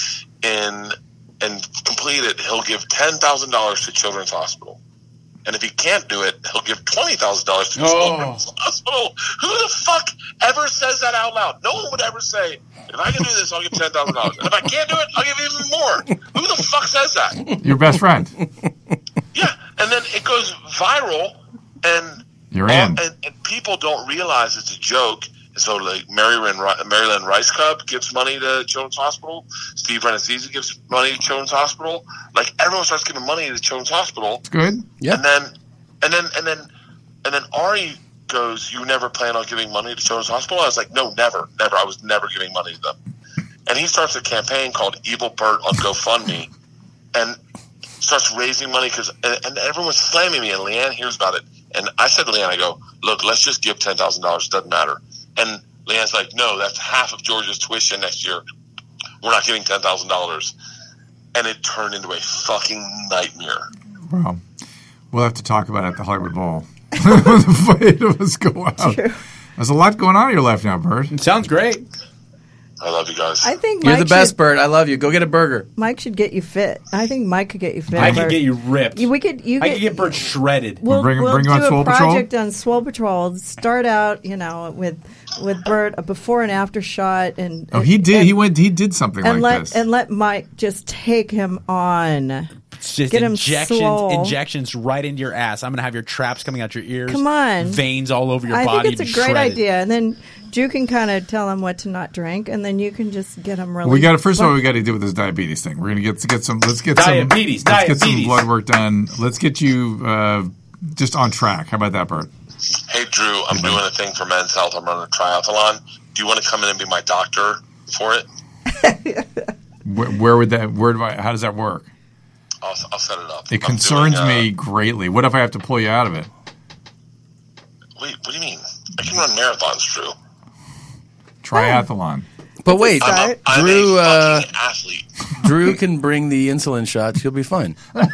in and complete it, he'll give ten thousand dollars to Children's Hospital." And if he can't do it, he'll give twenty thousand dollars to the Oh. children's hospital. Who the fuck ever says that out loud? No one would ever say, "If I can do this, I'll give ten thousand dollars," and if I can't do it, I'll give even more. Who the fuck says that? Your best friend. and then it goes viral, and You're in. and, uh, and people don't realize it's a joke. So, like Maryland, Maryland Rice Cup gives money to Children's Hospital. Steve Renazzisi gives money to Children's Hospital. Like everyone starts giving money to Children's Hospital, It's good. and then, and then, and then, and then Ari goes, "You never plan on giving money to Children's Hospital?" I was like, "No, never, never. I was never giving money to them." And he starts a campaign called "Evil Bert" on GoFundMe, and starts raising money because and, and everyone's slamming me and leanne hears about it and i said to leanne i go look let's just give $10000 it doesn't matter and leanne's like no that's half of georgia's tuition next year we're not giving $10000 and it turned into a fucking nightmare Wow. We'll have to talk about it at the Hollywood Bowl. the fight of us go out. There's a lot going on in your life now, Bert. It sounds great. i love you guys I think You're Mike the best, should, Bert. I love you. Go get a burger. Mike should get you fit. I think Mike could get you fit. I could Bert. get you ripped. You- We could. You I could could get Bert shredded. We'll, Bring- we'll bring do him on Swole a Patrol? project on Swole Patrol. Start out, you know, with with Bert a before and after shot, and Oh, he did. and- he went. He did something and like let this. and let Mike just take him on. It's just Get him injections, swole. injections right into your ass. I'm gonna have your traps coming out your ears. Come on. veins all over your I body. think it's a just great shredded. idea, and then Drew can kind of tell him what to not drink, and then you can just get him really. we got to first of all, But- we got to deal with this diabetes thing. We're gonna get get some. Let's get Diabetes, some. Let's get some diabetes. blood work done. Let's get you uh, just on track. How about that, Bert? hey drew Mm-hmm. i'm doing a thing for men's health i'm running a triathlon do you want to come in and be my doctor for it Where, where would that? Where do I? How does that work? i'll, I'll set it up It I'm concerns doing, uh, me greatly. What if I have to pull you out of it? wait what do you mean i can run marathons drew Triathlon. But wait, i'm, a, I'm Drew. a Uh, fucking athlete Drew can bring the insulin shots. You'll be fine.